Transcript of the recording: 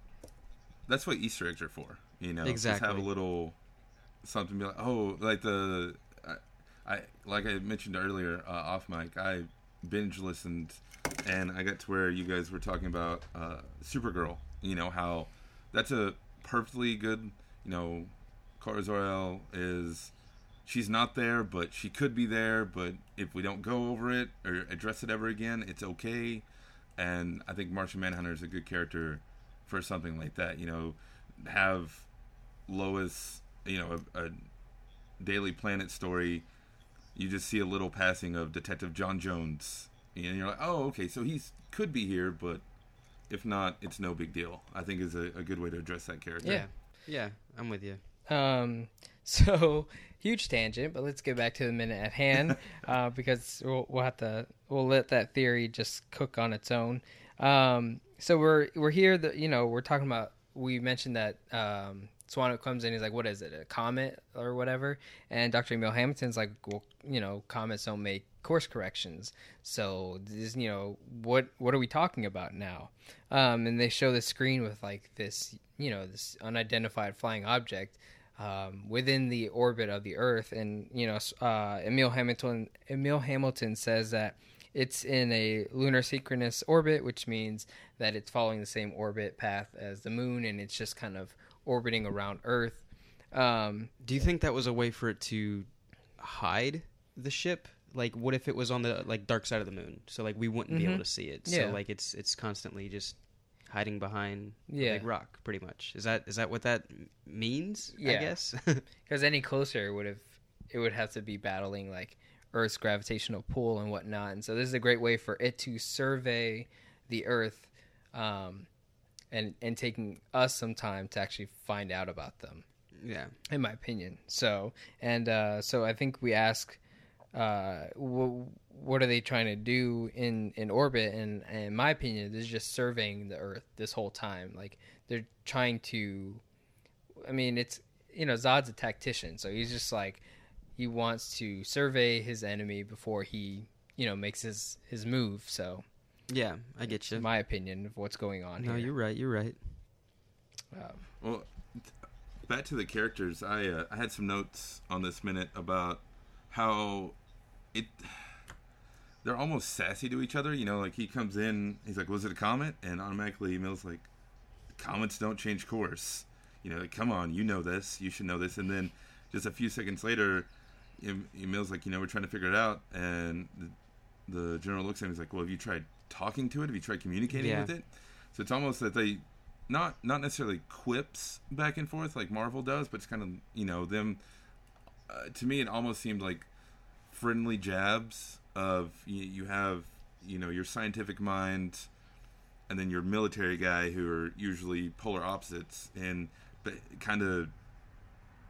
That's what Easter eggs are for. You know, Just have a little something. Be like, oh, like the I, I like I mentioned earlier uh, off mic. I binge listened, and I got to where you guys were talking about uh, Supergirl. You know how that's a perfectly good. You know, Kara Zor-El is she's not there, but she could be there. But if we don't go over it or address it ever again, it's okay. And I think Martian Manhunter is a good character for something like that. You know, have Lois, you know, a, a Daily Planet story. You just see a little passing of Detective John Jones, and you're like, oh, okay, so he's could be here, but if not, it's no big deal. I think is a, a good way to address that character. Yeah. Yeah. I'm with you. Um, so huge tangent, but let's get back to the minute at hand uh, because we'll, we'll have to we'll let that theory just cook on its own. Um, so we're we're here. The you know we're talking about. We mentioned that um, comes in. He's like, "What is it? A comet or whatever?" And Doctor Emil Hamilton's like, "Well, you know, comets don't make course corrections. So this, you know, what what are we talking about now?" Um, and they show the screen with like this, you know, this unidentified flying object um, within the orbit of the Earth. And you know, uh, Emil Hamilton Emil Hamilton says that it's in a lunar synchronous orbit, which means that it's following the same orbit path as the moon, and it's just kind of orbiting around Earth. Um, Do you think that was a way for it to hide the ship? Like, what if it was on the like dark side of the moon, so like we wouldn't be able Mhm. to see it? Yeah. So like it's it's constantly just hiding behind Yeah. a big rock, pretty much. Is that is that what that means? I guess. because any closer would have it would have to be battling like Earth's gravitational pull and whatnot. And so this is a great way for it to survey the Earth, um, and and taking us some time to actually find out about them, yeah. in my opinion. So and uh, so I think we ask. Uh, wh- what are they trying to do in, in orbit? And, and in my opinion, this is just surveying the Earth this whole time. Like they're trying to I mean, it's you know Zod's a tactician, so he's just like he wants to survey his enemy before he you know makes his his move. So, Yeah, I get you. my opinion of what's going on No, here. you're right. You're right. Um, Well, back to the characters. I uh, I had some notes on this minute about how it they're almost sassy to each other. You know, like he comes in, he's like, "Was it a comet?" And automatically Emil's like, "Comets don't change course." you know, like, come on, you know this, you should know this, and then just a few seconds later, em- Emil's like, you know, we're trying to figure it out, and the, the general looks at him, and he's like, well, have you tried talking to it? Have you tried communicating Yeah. with it? So it's almost that they not not necessarily quips back and forth like Marvel does, but it's kind of you know them. Uh, to me, it almost seemed like friendly jabs of you, you have you know your scientific mind, and then your military guy who are usually polar opposites, and but kind of